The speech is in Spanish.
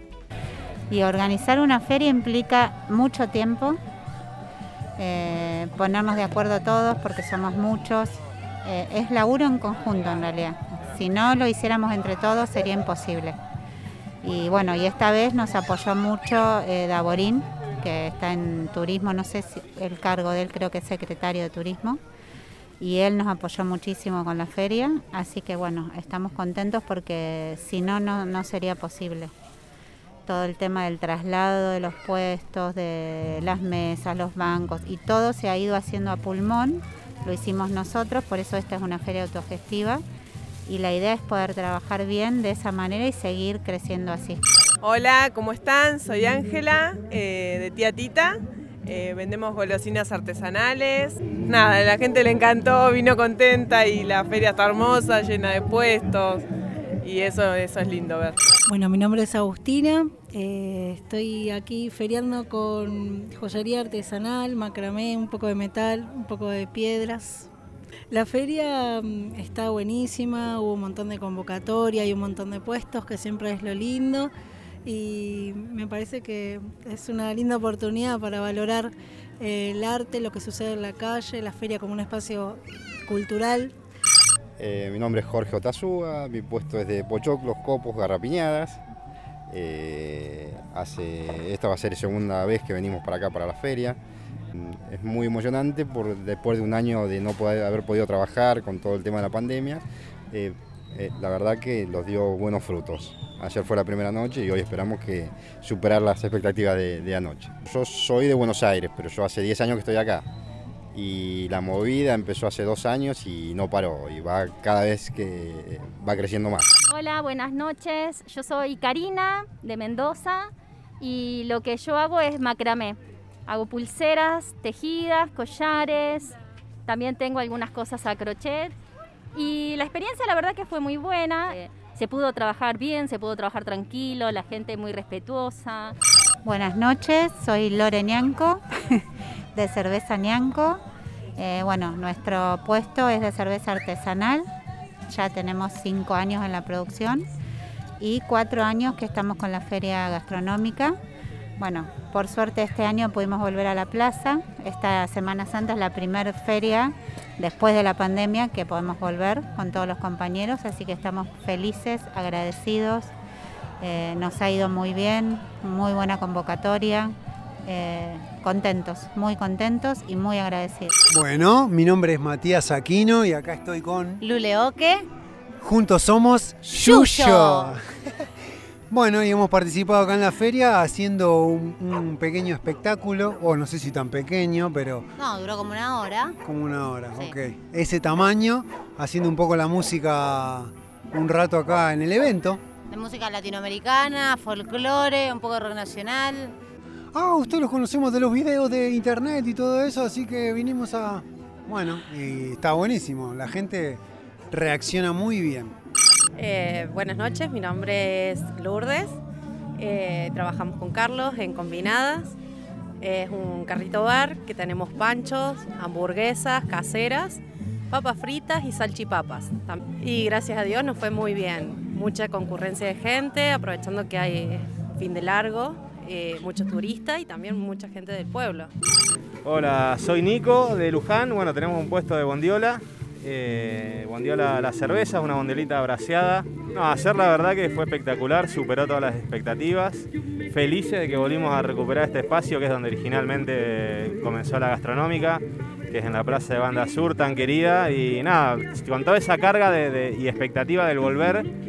Y organizar una feria implica mucho tiempo, eh, ponernos de acuerdo todos porque somos muchos. Eh, es laburo en conjunto en realidad. Si no lo hiciéramos entre todos sería imposible. Y bueno, y esta vez nos apoyó mucho eh, Daborín, que está en turismo, no sé si el cargo de él creo que es secretario de turismo. Y él nos apoyó muchísimo con la feria, así que bueno, estamos contentos porque si no, no, no sería posible todo el tema del traslado de los puestos, de las mesas, los bancos y todo se ha ido haciendo a pulmón, lo hicimos nosotros, por eso esta es una feria autogestiva y la idea es poder trabajar bien de esa manera y seguir creciendo así. Hola, ¿cómo están? Soy Ángela, eh, de Tía Tita. Eh, vendemos golosinas artesanales. Nada, a la gente le encantó, vino contenta y la feria está hermosa, llena de puestos. Y eso, eso es lindo ver. Bueno, mi nombre es Agustina. Eh, estoy aquí feriando con joyería artesanal, macramé, un poco de metal, un poco de piedras. La feria mm, está buenísima, hubo un montón de convocatoria y un montón de puestos, que siempre es lo lindo. Y me parece que es una linda oportunidad para valorar eh, el arte, lo que sucede en la calle, la feria como un espacio cultural. Eh, mi nombre es Jorge Otazúa, mi puesto es de pochoclos, copos, garrapiñadas. Eh, hace, esta va a ser la segunda vez que venimos para acá, para la feria. Mm, Es muy emocionante por, después de un año de no poder haber podido trabajar con todo el tema de la pandemia. eh, eh, la verdad que los dio buenos frutos. Ayer fue la primera noche y hoy esperamos que superar las expectativas de, de anoche. Yo soy de Buenos Aires, pero yo hace 10 años que estoy acá. Y la movida empezó hace dos años y no paró. Y va cada vez que va creciendo más. Hola, buenas noches. Yo soy Karina de Mendoza y lo que yo hago es macramé. Hago pulseras, tejidas, collares, también tengo algunas cosas a crochet y la experiencia la verdad que fue muy buena. Se pudo trabajar bien, se pudo trabajar tranquilo, la gente muy respetuosa. Buenas noches, soy Lore Ñanco, de Cerveza Ñanco. Eh, bueno, nuestro puesto es de cerveza artesanal, ya tenemos cinco años en la producción y cuatro años que estamos con la feria gastronómica. Bueno, por suerte este año pudimos volver a la plaza. Esta Semana Santa es la primera feria después de la pandemia que podemos volver con todos los compañeros, así que estamos felices, agradecidos. Eh, nos ha ido muy bien, muy buena convocatoria, eh, contentos, muy contentos y muy agradecidos. Bueno, mi nombre es Matías Aquino y acá estoy con Luleoque. Juntos somos Yuyo. Bueno, y hemos participado acá en la feria haciendo un, un pequeño espectáculo, o no sé si tan pequeño, pero No, duró como una hora. como una hora, Sí. ok. Ese tamaño, haciendo un poco la música un rato acá en el evento. De música latinoamericana, folclore, un poco de rock nacional. Ah, ustedes los conocemos de los videos de internet y todo eso, así que vinimos a... Bueno, está buenísimo, la gente reacciona muy bien. Eh, buenas noches, mi nombre es Lourdes. Eh, trabajamos con Carlos en Combinadas. Es un carrito bar que tenemos panchos, hamburguesas caseras, papas fritas y salchipapas. Y gracias a Dios nos fue muy bien. Mucha concurrencia de gente, aprovechando que hay fin de largo, eh, muchos turistas y también mucha gente del pueblo. Hola, soy Nico de Luján. Bueno, tenemos un puesto de bondiola. Eh, bondiola la cerveza, una bondiolita braseada. No, hacer la verdad que fue espectacular, superó todas las expectativas. Felices de que volvimos a recuperar este espacio que es donde originalmente comenzó la gastronómica, que es en la Plaza de Banda Sur, tan querida. Y nada, con toda esa carga de- y expectativa del volver